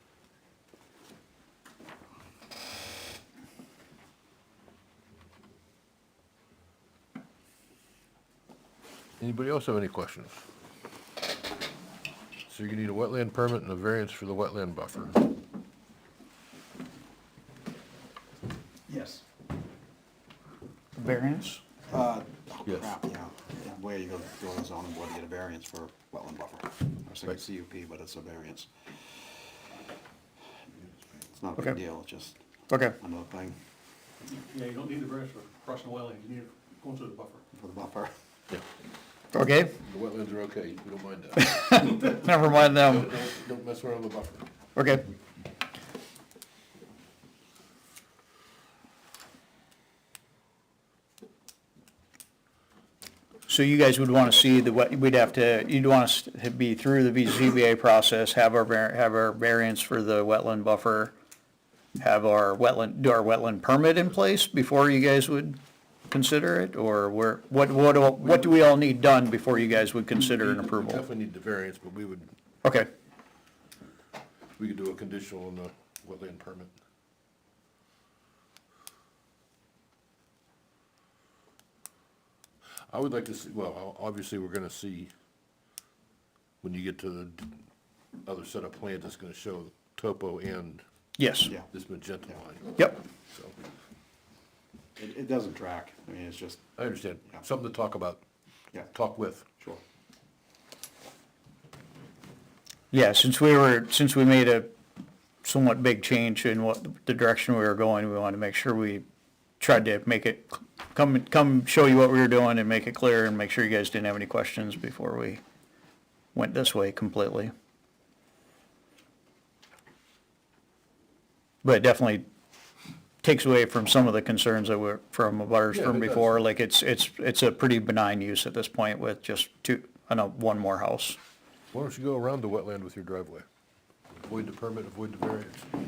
Anybody else have any questions? So you need a wetland permit and a variance for the wetland buffer. Yes. Variance? Uh, Yes. crap, yeah, yeah, where you go, go to the zoning board to get a variance for wetland buffer. I was Right. thinking CUP, but it's a variance. It's not a Okay. big deal, it's just Okay, another thing Yeah, you don't need the variance for crossing the wetland, you need it going through the buffer. for the buffer. okay, The wetlands are okay, we don't mind that. never mind them. Don't, don't mess around with the buffer. Okay. So you guys would want to see the, wet- we'd have to, you'd want us to be through the ZBA process, have our, var- have our variance for the wetland buffer, have our wetland, do our wetland permit in place before you guys would consider it? Or where, what, what, all- what do we all need done before you guys would consider an We approval? Definitely need the variance, but we would, Okay, we could do a conditional on the wetland permit. I would like to see, well, o- obviously, we're gonna see, when you get to the other set of plans, it's gonna show topo and yes. Yeah, this magenta line, Yep, so, it, it doesn't track, I mean, it's just, I understand, something to talk about, yeah, talk with. sure. Yeah, since we were, since we made a somewhat big change in what, the direction we were going, we wanted to make sure we tried to make it, come, come show you what we were doing and make it clear and make sure you guys didn't have any questions before we went this way completely. But it definitely takes away from some of the concerns that were, from butters Yeah, it from does. before, like it's, it's, it's a pretty benign use at this point with just two, I know, one more house. Why don't you go around the wetland with your driveway? Avoid the permit, avoid the variance.